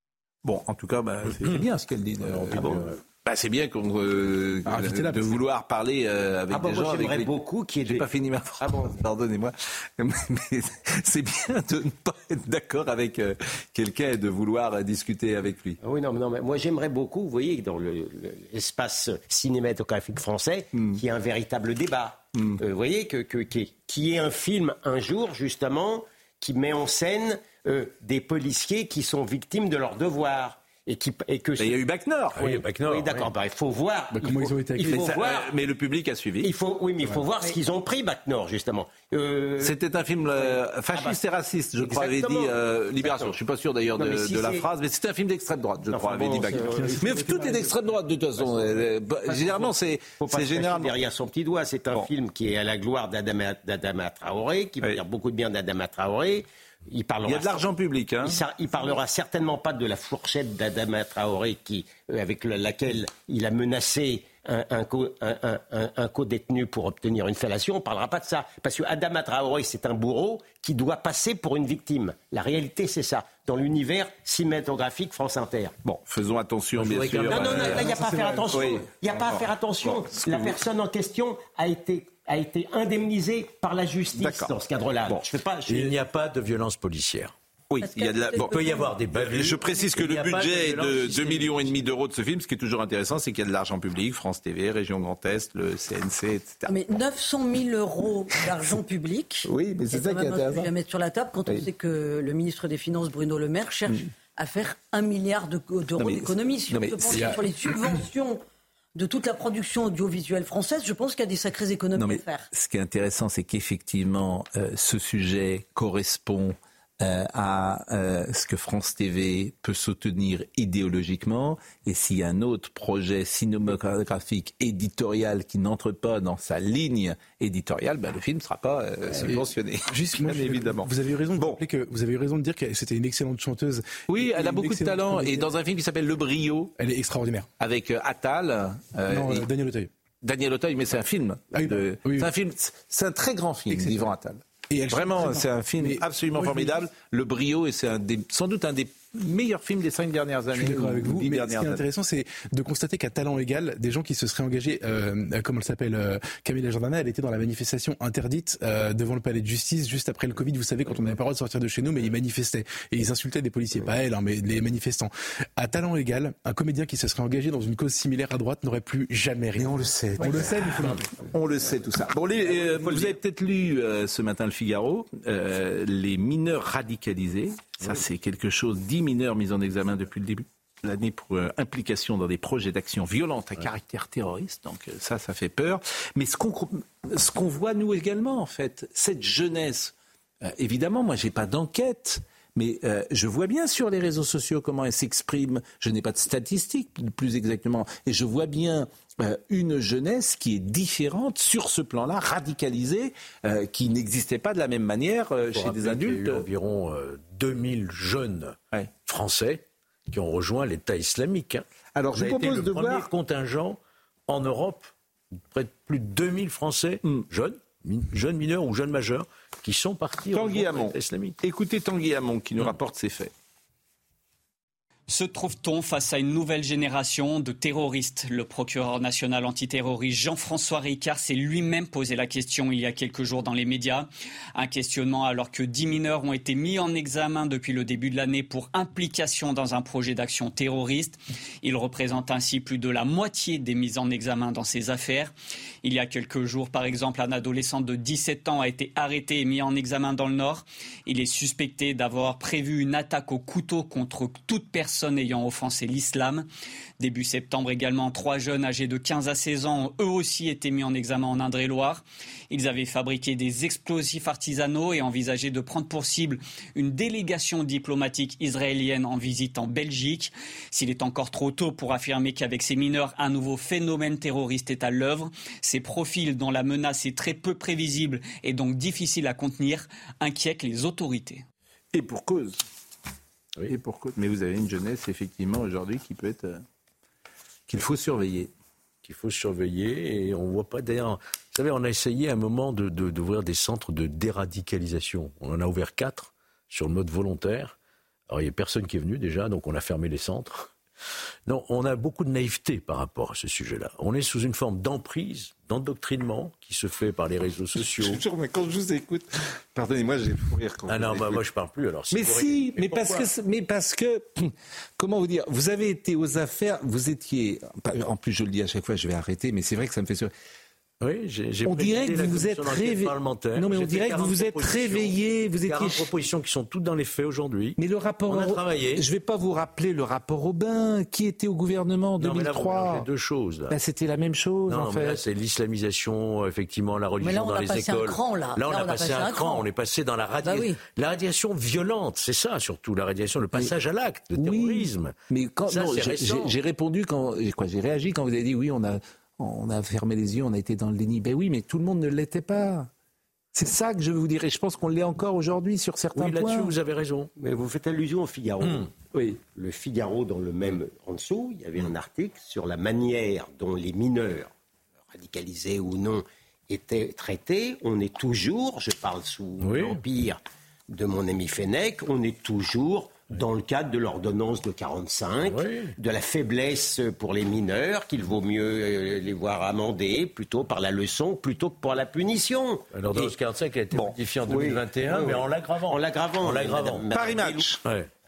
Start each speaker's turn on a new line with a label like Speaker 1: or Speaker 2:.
Speaker 1: Bon, en tout cas, bah, c'est bien ce qu'elle dit. euh, bon. Bah, c'est bien qu'on, euh,
Speaker 2: Ah,
Speaker 1: de vouloir parler euh, avec
Speaker 3: Ah bon,
Speaker 1: des gens.
Speaker 3: j'aimerais
Speaker 1: les-
Speaker 3: beaucoup qu'il y ait
Speaker 1: J'ai
Speaker 3: des-
Speaker 1: pas fini ma phrase. Pardonnez-moi. Mais c'est bien de ne pas être d'accord avec euh, quelqu'un et de vouloir discuter avec lui.
Speaker 3: Ah Oui, non, mais non, mais moi j'aimerais beaucoup, vous voyez, dans le- le- l'espace cinématographique français,
Speaker 1: Hmm.
Speaker 3: qu'il y ait un véritable débat. Euh, vous voyez, que, que, qu'il y ait- qu'il y ait un film un jour, justement, qui met en scène euh, des policiers qui sont victimes de leur devoir. Et, qui, et que
Speaker 1: Il y a eu Bac Nord.
Speaker 3: Oui,
Speaker 4: Bac Nord,
Speaker 3: oui, d'accord. bah, il faut voir.
Speaker 2: Bah, comment
Speaker 3: il faut,
Speaker 2: ils ont été
Speaker 3: il
Speaker 2: accueillis.
Speaker 3: faut
Speaker 1: Mais, ça-
Speaker 3: voir.
Speaker 1: mais le public a suivi.
Speaker 3: Il faut, oui, mais il faut voir ce qu'ils ont pris, Bac Nord, justement. Euh,
Speaker 1: C'était un film euh, fasciste et raciste, je crois, avait dit euh, Libération. Je suis pas sûr d'ailleurs de,
Speaker 3: si
Speaker 1: la phrase, mais c'était un film d'extrême droite, je crois, avait
Speaker 3: bon,
Speaker 1: dit Bac Nord.
Speaker 3: euh,
Speaker 1: Mais tout est d'extrême droite de toute façon. Bah, Généralement, c'est
Speaker 3: faut pas
Speaker 1: c'est
Speaker 3: se cacher
Speaker 1: généralement.
Speaker 3: derrière son petit doigt. C'est un film qui est à la gloire d'Adama Traoré, qui veut
Speaker 1: Oui.
Speaker 3: dire beaucoup de bien d'Adama Traoré. Il, parlera
Speaker 1: Il y a de l'argent public. Hein.
Speaker 3: il, il parlera certainement pas de la fourchette d'Adama Traoré qui, euh, avec le- laquelle il a menacé un, un, co- un- un- un- un co-détenu pour obtenir une fellation. On parlera pas de ça. Parce que Adama Traoré, c'est un bourreau qui doit passer pour une victime. La réalité, c'est ça. Dans l'univers cinématographique France Inter.
Speaker 1: Bon, faisons attention, bien sûr.
Speaker 3: Non, non, non, là, il n'y a pas à faire attention. Il n'y a pas à faire attention. La personne en question a été, a été indemnisée par la justice dans ce cadre-là.
Speaker 1: Bon.
Speaker 3: Je fais pas. je-
Speaker 4: Il n'y a pas de violence policière.
Speaker 1: Oui, il y a de la. Bon,
Speaker 4: Il peut y avoir des bavures.
Speaker 1: Je précise que le budget est de 2
Speaker 4: systémique.
Speaker 1: millions et demi d'euros de ce film. Ce qui est toujours intéressant, c'est qu'il y a de l'argent public, France TV, Région Grand Est, le CNC, etc.
Speaker 5: Ah, Mais 900 000 euros d'argent public.
Speaker 1: Oui, mais c'est ça qui est intéressant.
Speaker 5: à mettre sur la table quand
Speaker 1: Oui.
Speaker 5: on sait que le ministre des Finances, Bruno Le Maire, cherche à faire un milliard de- d'euros
Speaker 1: y a-
Speaker 5: sur les subventions de toute la production audiovisuelle française, je pense qu'il y a des sacrées économies
Speaker 1: Non, mais
Speaker 5: à faire.
Speaker 1: ce qui est intéressant, c'est qu'effectivement, euh, ce sujet correspond euh, à euh, ce que France TV peut soutenir idéologiquement. Et s'il y a un autre projet cinématographique éditorial qui n'entre pas dans sa ligne éditoriale, ben, le film ne sera pas euh, subventionné.
Speaker 2: Juste, moi,
Speaker 1: Bien évidemment.
Speaker 2: Vous avez eu raison de
Speaker 1: Bon.
Speaker 2: que vous avez eu raison de dire que c'était une excellente chanteuse.
Speaker 1: Oui, elle a beaucoup de talent. Et dans un film qui s'appelle Le Brio,
Speaker 2: Elle est extraordinaire.
Speaker 1: avec euh, Attal,
Speaker 2: non,
Speaker 1: et-
Speaker 2: Daniel Auteuil.
Speaker 1: Daniel Auteuil, mais c'est un film.
Speaker 2: Ah oui,
Speaker 1: de-
Speaker 2: oui, oui.
Speaker 1: C'est un film. C'est un très grand film
Speaker 2: Excellent.
Speaker 1: d'Yvan Attal. Vraiment, c'est un film absolument formidable. Le Brio, et c'est un des, sans doute un des meilleurs films des cinq dernières années.
Speaker 2: Je suis d'accord avec vous, mais ce qui est intéressant, c'est de constater qu'à talent égal, des gens qui se seraient engagés, euh, comme elle s'appelle, euh, Camille Jordana, elle était dans la manifestation interdite euh, devant le palais de justice juste après le Covid. Vous savez, quand on n'avait pas le droit de sortir de chez nous, mais ils manifestaient et ils insultaient des policiers, pas elle, hein, mais les manifestants. À talent égal, un comédien qui se serait engagé dans une cause similaire à droite n'aurait plus jamais rien.
Speaker 1: on le sait.
Speaker 2: On le sait, il faut le rappeler.
Speaker 1: On le sait tout ça. Bon, les, euh, vous avez peut-être lu euh, ce matin le Figaro, euh, les mineurs radicalisés. Ça, c'est quelque chose. Dix mineurs mis en examen depuis le début de l'année pour euh, implication dans des projets d'action violente à caractère terroriste. Donc euh, ça, ça fait peur. Mais ce qu'on ce qu'on voit nous également, en fait, cette jeunesse. euh, évidemment, moi, j'ai pas d'enquête. Mais euh, je vois bien sur les réseaux sociaux comment elle s'exprime. Je n'ai pas de statistiques plus exactement. Et je vois bien euh, une jeunesse qui est différente sur ce plan-là, radicalisée, euh, qui n'existait pas de la même manière chez des
Speaker 4: rappeler qu'il y a
Speaker 1: adultes.
Speaker 4: eu environ euh, 2000 jeunes français qui ont rejoint l'État islamique. hein.
Speaker 1: Alors, je vous
Speaker 4: été
Speaker 1: propose
Speaker 4: le
Speaker 1: de
Speaker 4: premier
Speaker 1: voir-
Speaker 4: contingent en Europe, près de plus de 2000 Français
Speaker 1: Hmm.
Speaker 4: jeunes, jeunes mineurs ou jeunes majeurs, qui sont partis
Speaker 1: Tanguy Hamon.
Speaker 4: islamique.
Speaker 1: Écoutez Tanguy Hamon qui nous rapporte ces faits.
Speaker 6: Se trouve-t-on face à une nouvelle génération de terroristes? Le procureur national antiterroriste Jean-François Ricard s'est lui-même posé la question il y a quelques jours dans les médias. Un questionnement alors que dix mineurs ont été mis en examen depuis le début de l'année pour implication dans un projet d'action terroriste. Ils représentent ainsi plus de la moitié des mises en examen dans ces affaires. Il y a quelques jours, par exemple, un adolescent de 17 ans a été arrêté et mis en examen dans le Nord. Il est suspecté d'avoir prévu une attaque au couteau contre toute personne ayant offensé l'islam. Début septembre également, trois jeunes âgés de 15 à 16 ans ont eux aussi été mis en examen en Indre-et-Loire. Ils avaient fabriqué des explosifs artisanaux et envisagé de prendre pour cible une délégation diplomatique israélienne en visite en Belgique. S'il est encore trop tôt pour affirmer qu'avec ces mineurs, un nouveau phénomène terroriste est à l'œuvre, ces profils dont la menace est très peu prévisible et donc difficile à contenir inquiètent les autorités.
Speaker 1: Et pour cause. Et pourquoi Mais vous avez une jeunesse, effectivement, aujourd'hui, qui peut être. Euh, qu'il faut surveiller.
Speaker 4: Qu'il faut surveiller. Et on voit pas. D'ailleurs, vous savez, on a essayé à un moment d'ouvrir de, des centres de déradicalisation. On en a ouvert quatre sur le mode volontaire. Alors, il n'y a personne qui est venu déjà, donc on a fermé les centres. Non, on a beaucoup de naïveté par rapport à ce sujet-là. On est sous une forme d'emprise, d'endoctrinement qui se fait par les réseaux sociaux.
Speaker 1: mais quand je vous écoute, pardonnez-moi, j'ai pour rire quand
Speaker 4: Ah non, bah, moi je parle plus alors.
Speaker 1: mais si, mais, parce que, mais parce que, comment vous dire, vous avez été aux affaires, vous étiez, en plus je le dis à chaque fois, je vais arrêter, mais c'est vrai que ça me fait sourire.
Speaker 4: Oui, j'ai
Speaker 1: On dirait que vous vous êtes réveillé. Non, mais on dirait que vous vous êtes réveillé. Vous étiez.
Speaker 4: propositions qui sont toutes dans les faits aujourd'hui.
Speaker 1: Mais le rapport. On a travaillé. Je ne vais pas vous rappeler le rapport Aubin qui était au gouvernement en 2003.
Speaker 4: Mais là, deux choses.
Speaker 1: Là. C'était la même chose.
Speaker 4: Non,
Speaker 1: en fait.
Speaker 4: là, c'est l'islamisation, effectivement, la religion dans les écoles.
Speaker 5: Un cran, là.
Speaker 4: là, on, a, passé, un, cran. On est passé dans la radiation. Bah la radiation violente, c'est ça surtout, la radiation, le passage à l'acte, le terrorisme.
Speaker 1: Mais quand j'ai répondu quand, quoi, j'ai réagi quand vous avez dit oui, on a on a fermé les yeux, on a été dans le déni. Ben oui, mais tout le monde ne l'était pas. C'est ça que je veux vous dire. Et je pense qu'on l'est encore aujourd'hui sur certains
Speaker 4: oui,
Speaker 1: points.
Speaker 4: là-dessus, vous avez raison.
Speaker 3: Mais vous faites allusion au Figaro.
Speaker 1: Hmm.
Speaker 3: Oui. Le Figaro, dans le même en dessous, il y avait un article sur la manière dont les mineurs, radicalisés ou non, étaient traités. On est toujours, je parle sous l'empire de mon ami Fenech, on est toujours dans le cadre de l'ordonnance de 45, de la faiblesse pour les mineurs, qu'il vaut mieux euh, les voir amender plutôt par la leçon plutôt que par la punition.
Speaker 4: L'ordonnance 45 a été modifiée en 2021, mais en l'aggravant.
Speaker 3: En l'aggravant. En
Speaker 4: l'aggravant.
Speaker 1: Paris Match.